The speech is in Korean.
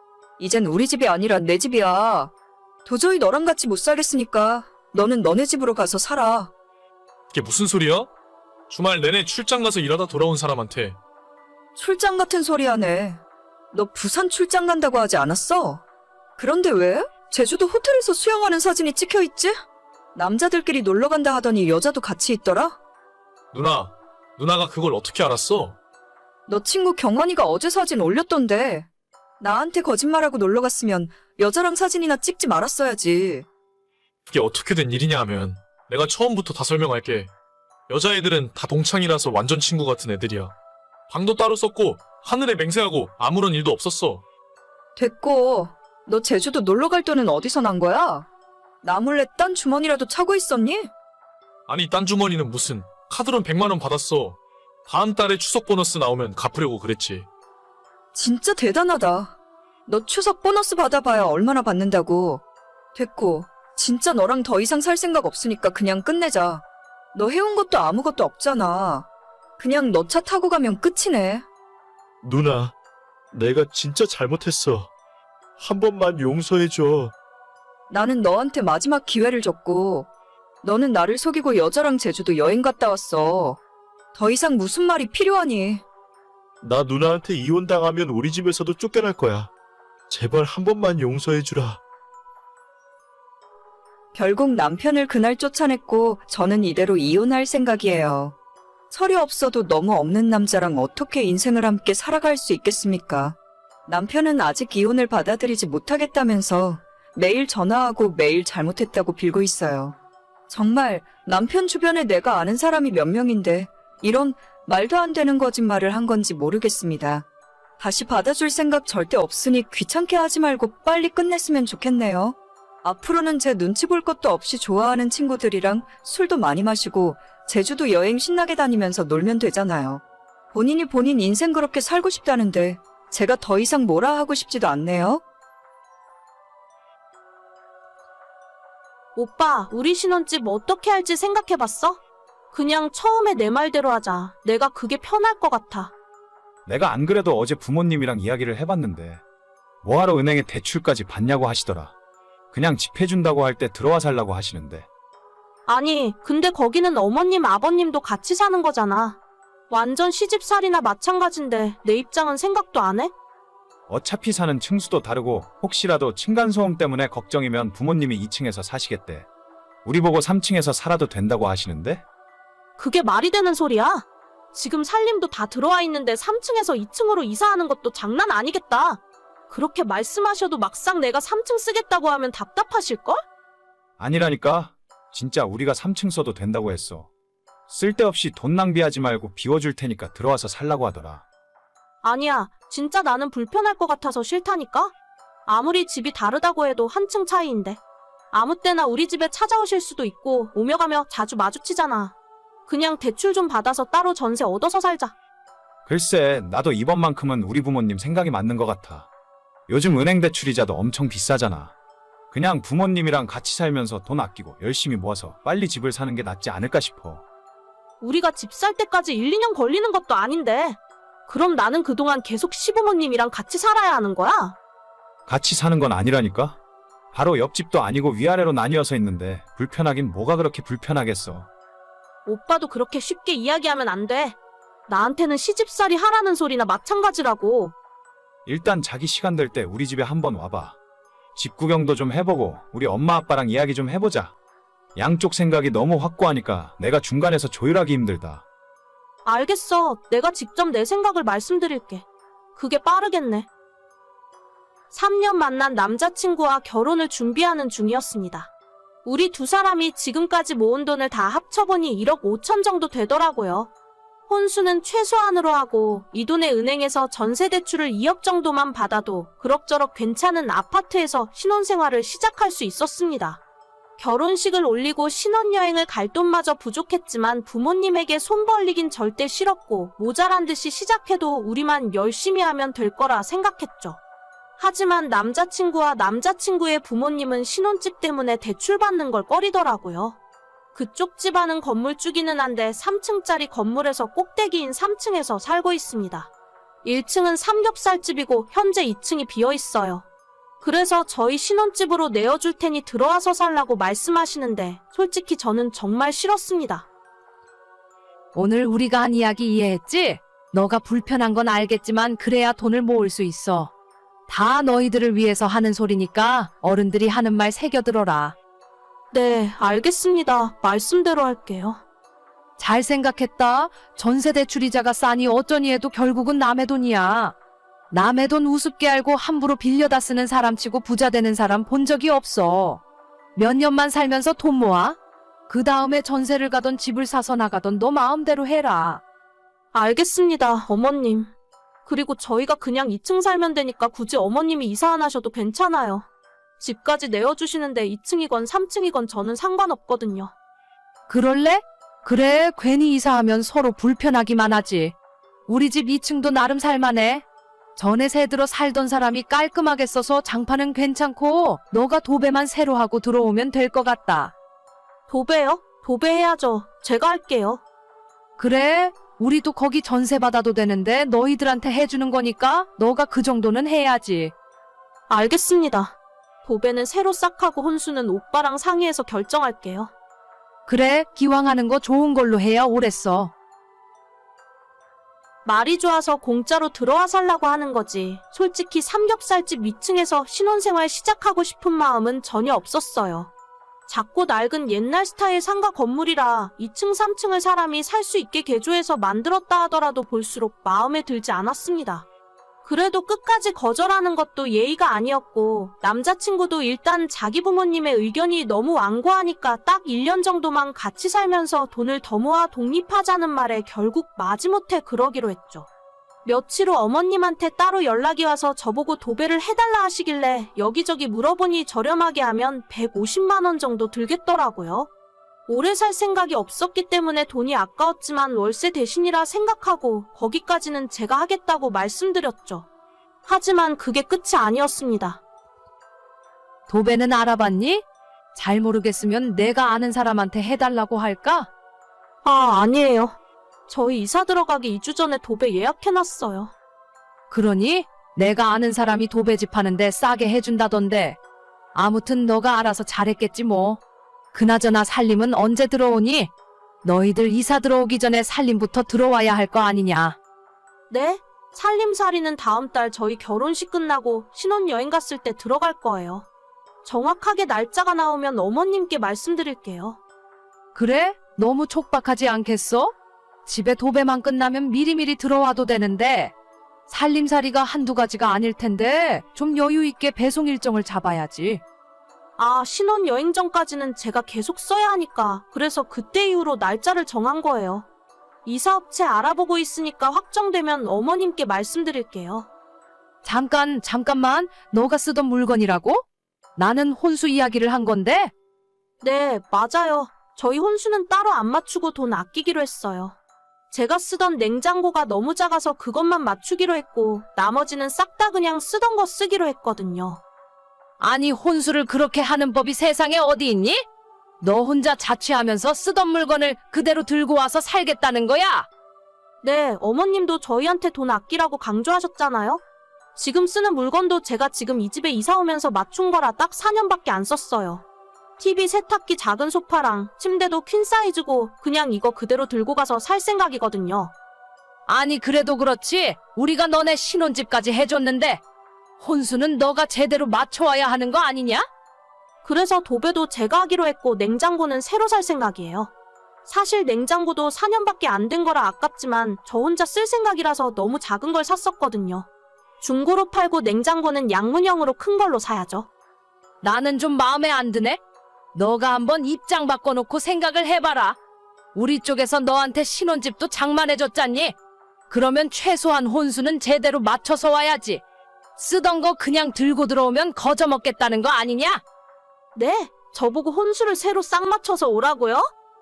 이젠 우리 집이 아니라 내 집이야. 도저히 너랑 같이 못 살겠으니까 너는 너네 집으로 가서 살아. 그게 무슨 소리야? 주말 내내 출장 가서 일하다 돌아온 사람한테 출장 같은 소리 하네. 너 부산 출장 간다고 하지 않았어? 그런데 왜? 제주도 호텔에서 수영하는 사진이 찍혀 있지? 남자들끼리 놀러 간다 하더니 여자도 같이 있더라? 누나, 누나가 그걸 어떻게 알았어? 너 친구 경환이가 어제 사진 올렸던데. 나한테 거짓말하고 놀러 갔으면 여자랑 사진이나 찍지 말았어야지. 그게 어떻게 된 일이냐 하면 내가 처음부터 다 설명할게. 여자애들은 다 동창이라서 완전 친구 같은 애들이야. 방도 따로 썼고 하늘에 맹세하고 아무런 일도 없었어. 됐고, 너 제주도 놀러 갈 돈은 어디서 난 거야? 나 몰래 딴 주머니라도 차고 있었니? 아니 딴 주머니는 무슨 카드론 100만 원 받았어. 다음 달에 추석 보너스 나오면 갚으려고 그랬지. 진짜 대단하다. 너 추석 보너스 받아봐야 얼마나 받는다고. 됐고, 진짜 너랑 더 이상 살 생각 없으니까 그냥 끝내자. 너 해온 것도 아무것도 없잖아. 그냥 너 차 타고 가면 끝이네. 누나, 내가 진짜 잘못했어. 한 번만 용서해줘. 나는 너한테 마지막 기회를 줬고, 너는 나를 속이고 여자랑 제주도 여행 갔다 왔어. 더 이상 무슨 말이 필요하니? 나 누나한테 이혼당하면 우리 집에서도 쫓겨날 거야. 제발 한 번만 용서해주라. 결국 남편을 그날 쫓아냈고 저는 이대로 이혼할 생각이에요. 철이 없어도 너무 없는 남자랑 어떻게 인생을 함께 살아갈 수 있겠습니까? 남편은 아직 이혼을 받아들이지 못하겠다면서 매일 전화하고 매일 잘못했다고 빌고 있어요. 정말 남편 주변에 내가 아는 사람이 몇 명인데 이런 말도 안 되는 거짓말을 한 건지 모르겠습니다. 다시 받아줄 생각 절대 없으니 귀찮게 하지 말고 빨리 끝냈으면 좋겠네요. 앞으로는 제 눈치 볼 것도 없이 좋아하는 친구들이랑 술도 많이 마시고 제주도 여행 신나게 다니면서 놀면 되잖아요. 본인이 본인 인생 그렇게 살고 싶다는데 제가 더 이상 뭐라 하고 싶지도 않네요. 오빠, 우리 신혼집 어떻게 할지 생각해봤어? 그냥 처음에 내 말대로 하자. 내가 그게 편할 것 같아. 내가 안 그래도 어제 부모님이랑 이야기를 해봤는데 뭐하러 은행에 대출까지 받냐고 하시더라. 그냥 집 해준다고 할 때 들어와 살라고 하시는데 아니, 근데 거기는 어머님, 아버님도 같이 사는 거잖아. 완전 시집살이나 마찬가지인데 내 입장은 생각도 안 해? 어차피 사는 층수도 다르고 혹시라도 층간소음 때문에 걱정이면 부모님이 2층에서 사시겠대. 우리 보고 3층에서 살아도 된다고 하시는데? 그게 말이 되는 소리야? 지금 살림도 다 들어와 있는데 3층에서 2층으로 이사하는 것도 장난 아니겠다. 그렇게 말씀하셔도 막상 내가 3층 쓰겠다고 하면 답답하실걸? 아니라니까. 진짜 우리가 3층 써도 된다고 했어. 쓸데없이 돈 낭비하지 말고 비워줄 테니까 들어와서 살라고 하더라. 아니야, 진짜 나는 불편할 것 같아서 싫다니까? 아무리 집이 다르다고 해도 한층 차이인데. 아무 때나 우리 집에 찾아오실 수도 있고, 오며 가며 자주 마주치잖아. 그냥 대출 좀 받아서 따로 전세 얻어서 살자. 글쎄, 나도 이번만큼은 우리 부모님 생각이 맞는 것 같아. 요즘 은행 대출 이자도 엄청 비싸잖아. 그냥 부모님이랑 같이 살면서 돈 아끼고 열심히 모아서 빨리 집을 사는 게 낫지 않을까 싶어. 우리가 집 살 때까지 1, 2년 걸리는 것도 아닌데. 그럼 나는 그동안 계속 시부모님이랑 같이 살아야 하는 거야? 같이 사는 건 아니라니까? 바로 옆집도 아니고 위아래로 나뉘어서 있는데 불편하긴 뭐가 그렇게 불편하겠어. 오빠도 그렇게 쉽게 이야기하면 안 돼. 나한테는 시집살이 하라는 소리나 마찬가지라고. 일단 자기 시간 될 때 우리 집에 한번 와봐. 집 구경도 좀 해보고 우리 엄마 아빠랑 이야기 좀 해보자. 양쪽 생각이 너무 확고하니까 내가 중간에서 조율하기 힘들다. 알겠어. 내가 직접 내 생각을 말씀드릴게. 그게 빠르겠네. 3년 만난 남자친구와 결혼을 준비하는 중이었습니다. 우리 두 사람이 지금까지 모은 돈을 다 합쳐보니 1억 5천 정도 되더라고요. 혼수는 최소한으로 하고 이 돈에 은행에서 전세 대출을 2억 정도만 받아도 그럭저럭 괜찮은 아파트에서 신혼생활을 시작할 수 있었습니다. 결혼식을 올리고 신혼여행을 갈 돈마저 부족했지만 부모님에게 손 벌리긴 절대 싫었고 모자란 듯이 시작해도 우리만 열심히 하면 될 거라 생각했죠. 하지만 남자친구와 남자친구의 부모님은 신혼집 때문에 대출받는 걸 꺼리더라고요. 그쪽 집안은 건물 주기는 한데 3층짜리 건물에서 꼭대기인 3층에서 살고 있습니다. 1층은 삼겹살집이고 현재 2층이 비어 있어요. 그래서 저희 신혼집으로 내어줄 테니 들어와서 살라고 말씀하시는데 솔직히 저는 정말 싫었습니다. 오늘 우리가 한 이야기 이해했지? 너가 불편한 건 알겠지만 그래야 돈을 모을 수 있어. 다 너희들을 위해서 하는 소리니까 어른들이 하는 말 새겨들어라. 네, 알겠습니다. 말씀대로 할게요. 잘 생각했다. 전세 대출이자가 싸니 어쩌니 해도 결국은 남의 돈이야. 남의 돈 우습게 알고 함부로 빌려다 쓰는 사람 치고 부자 되는 사람 본 적이 없어. 몇 년만 살면서 돈 모아? 그 다음에 전세를 가던 집을 사서 나가던 너 마음대로 해라. 알겠습니다, 어머님. 그리고 저희가 그냥 2층 살면 되니까 굳이 어머님이 이사 안 하셔도 괜찮아요. 집까지 내어주시는데 2층이건 3층이건 저는 상관없거든요. 그럴래? 그래, 괜히 이사하면 서로 불편하기만 하지. 우리 집 2층도 나름 살만해. 전에 새 들어 살던 사람이 깔끔하게 써서 장판은 괜찮고, 너가 도배만 새로 하고 들어오면 될 것 같다. 도배요? 도배해야죠. 제가 할게요. 그래, 우리도 거기 전세 받아도 되는데 너희들한테 해주는 거니까 너가 그 정도는 해야지. 알겠습니다. 도배는 새로 싹 하고 혼수는 오빠랑 상의해서 결정할게요. 그래, 기왕 하는 거 좋은 걸로 해야 오래 써. 말이 좋아서 공짜로 들어와 살라고 하는 거지. 솔직히 삼겹살집 2층에서 신혼생활 시작하고 싶은 마음은 전혀 없었어요. 작고 낡은 옛날 스타일 상가 건물이라 2층, 3층을 사람이 살 수 있게 개조해서 만들었다 하더라도 볼수록 마음에 들지 않았습니다. 그래도 끝까지 거절하는 것도 예의가 아니었고, 남자친구도 일단 자기 부모님의 의견이 너무 완고하니까 딱 1년 정도만 같이 살면서 돈을 더 모아 독립하자는 말에 결국 마지못해 그러기로 했죠. 며칠 후 어머님한테 따로 연락이 와서 저보고 도배를 해달라 하시길래 여기저기 물어보니 저렴하게 하면 150만원 정도 들겠더라고요. 오래 살 생각이 없었기 때문에 돈이 아까웠지만 월세 대신이라 생각하고 거기까지는 제가 하겠다고 말씀드렸죠. 하지만 그게 끝이 아니었습니다. 도배는 알아봤니? 잘 모르겠으면 내가 아는 사람한테 해달라고 할까? 아, 아니에요. 저희 이사 들어가기 2주 전에 도배 예약해놨어요. 그러니 내가 아는 사람이 도배집 하는데 싸게 해준다던데. 아무튼 너가 알아서 잘했겠지 뭐. 그나저나 살림은 언제 들어오니? 너희들 이사 들어오기 전에 살림부터 들어와야 할 거 아니냐. 네? 살림살이는 다음 달 저희 결혼식 끝나고 신혼여행 갔을 때 들어갈 거예요. 정확하게 날짜가 나오면 어머님께 말씀드릴게요. 그래? 너무 촉박하지 않겠어? 집에 도배만 끝나면 미리미리 들어와도 되는데 살림살이가 한두 가지가 아닐 텐데 좀 여유 있게 배송 일정을 잡아야지. 아, 신혼 여행 전까지는 제가 계속 써야 하니까 그래서 그때 이후로 날짜를 정한 거예요. 이사업체 알아보고 있으니까 확정되면 어머님께 말씀드릴게요. 잠깐, 잠깐만. 너가 쓰던 물건이라고? 나는 혼수 이야기를 한 건데 네, 맞아요. 저희 혼수는 따로 안 맞추고 돈 아끼기로 했어요. 제가 쓰던 냉장고가 너무 작아서 그것만 맞추기로 했고, 나머지는 싹 다 그냥 쓰던 거 쓰기로 했거든요. 아니 혼수를 그렇게 하는 법이 세상에 어디 있니? 너 혼자 자취하면서 쓰던 물건을 그대로 들고 와서 살겠다는 거야? 네, 어머님도 저희한테 돈 아끼라고 강조하셨잖아요. 지금 쓰는 물건도 제가 지금 이 집에 이사 오면서 맞춘 거라 딱 4년밖에 안 썼어요. TV, 세탁기, 작은 소파랑 침대도 퀸 사이즈고 그냥 이거 그대로 들고 가서 살 생각이거든요. 아니 그래도 그렇지 우리가 너네 신혼집까지 해줬는데 혼수는 너가 제대로 맞춰와야 하는 거 아니냐? 그래서 도배도 제가 하기로 했고 냉장고는 새로 살 생각이에요. 사실 냉장고도 4년밖에 안 된 거라 아깝지만 저 혼자 쓸 생각이라서 너무 작은 걸 샀었거든요. 중고로 팔고 냉장고는 양문형으로 큰 걸로 사야죠. 나는 좀 마음에 안 드네. 너가 한번 입장 바꿔놓고 생각을 해봐라. 우리 쪽에서 너한테 신혼집도 장만해줬잖니? 그러면 최소한 혼수는 제대로 맞춰서 와야지. 쓰던 거 그냥 들고 들어오면 거저 먹겠다는 거 아니냐? 네, 저보고 혼수를 새로 싹 맞춰서 오라고요?